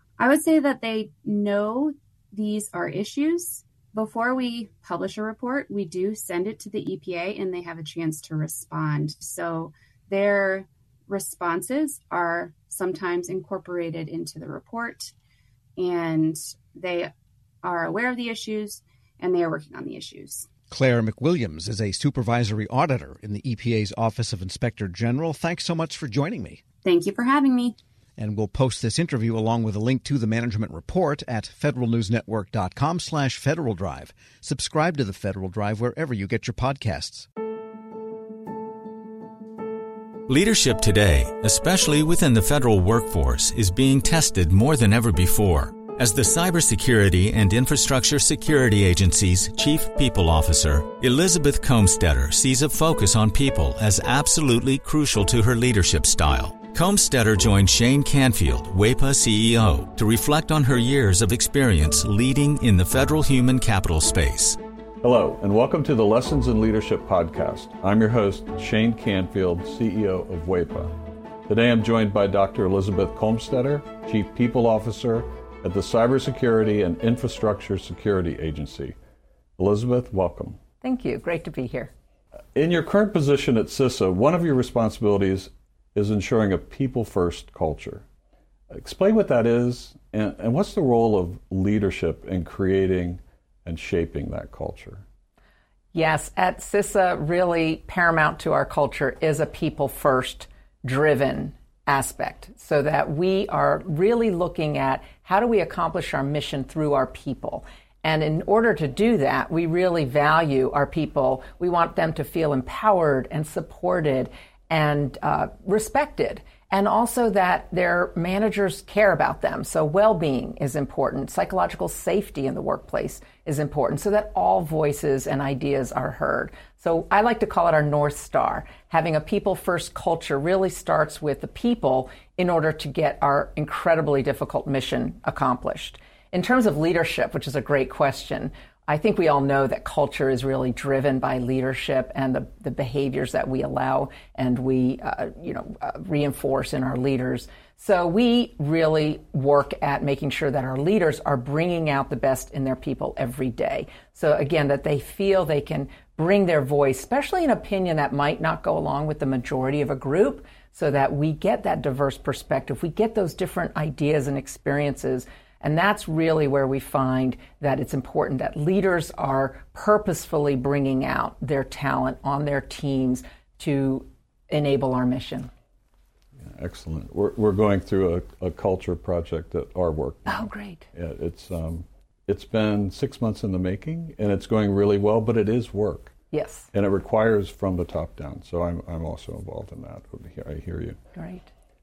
I would say that they know these are issues. Before we publish a report, we do send it to the EPA, and they have a chance to respond. So their responses are sometimes incorporated into the report, and they are aware of the issues and they are working on the issues. Claire McWilliams is a supervisory auditor in the EPA's Office of Inspector General. Thanks so much for joining me. Thank you for having me. And we'll post this interview along with a link to the management report at federalnewsnetwork.com slash Federal Drive. Subscribe to the Federal Drive wherever you get your podcasts. Leadership today, especially within the federal workforce, is being tested more than ever before. As the Cybersecurity and Infrastructure Security Agency's Chief People Officer, Elizabeth Kolmstetter sees a focus on people as absolutely crucial to her leadership style. Kolmstetter joined Shane Canfield, WEPA CEO, to reflect on her years of experience leading in the federal human capital space. Hello, and welcome to the Lessons in Leadership podcast. I'm your host, Shane Canfield, CEO of WEPA. Today I'm joined by Dr. Elizabeth Kolmstetter, Chief People Officer at the Cybersecurity and Infrastructure Security Agency. Elizabeth, welcome. Thank you. Great to be here. In your current position at CISA, one of your responsibilities is ensuring a people first culture. Explain what that is and, and what's the role of leadership in creating and shaping that culture. Yes, at CISA, really paramount to our culture is a people first driven aspect so that we are really looking at how do we accomplish our mission through our people. And in order to do that, we really value our people. We want them to feel empowered and supported and uh, respected and also that their managers care about them. So well-being is important. Psychological safety in the workplace is important so that all voices and ideas are heard. So I like to call it our North Star. Having a people first culture really starts with the people in order to get our incredibly difficult mission accomplished. In terms of leadership, which is a great question, I think we all know that culture is really driven by leadership and the, the behaviors that we allow and we, uh, you know, uh, reinforce in our leaders. So we really work at making sure that our leaders are bringing out the best in their people every day. So again, that they feel they can bring their voice, especially an opinion that might not go along with the majority of a group, so that we get that diverse perspective. We get those different ideas and experiences and that's really where we find that it's important that leaders are purposefully bringing out their talent on their teams to enable our mission. Yeah, excellent. We're, we're going through a, a, culture project at our work. Now. Oh, great. Yeah, it's, um, it's been six months in the making, and it's going really well, but it is work. Yes. And it requires from the top down. So I'm, I'm also involved in that. I hear you. Great.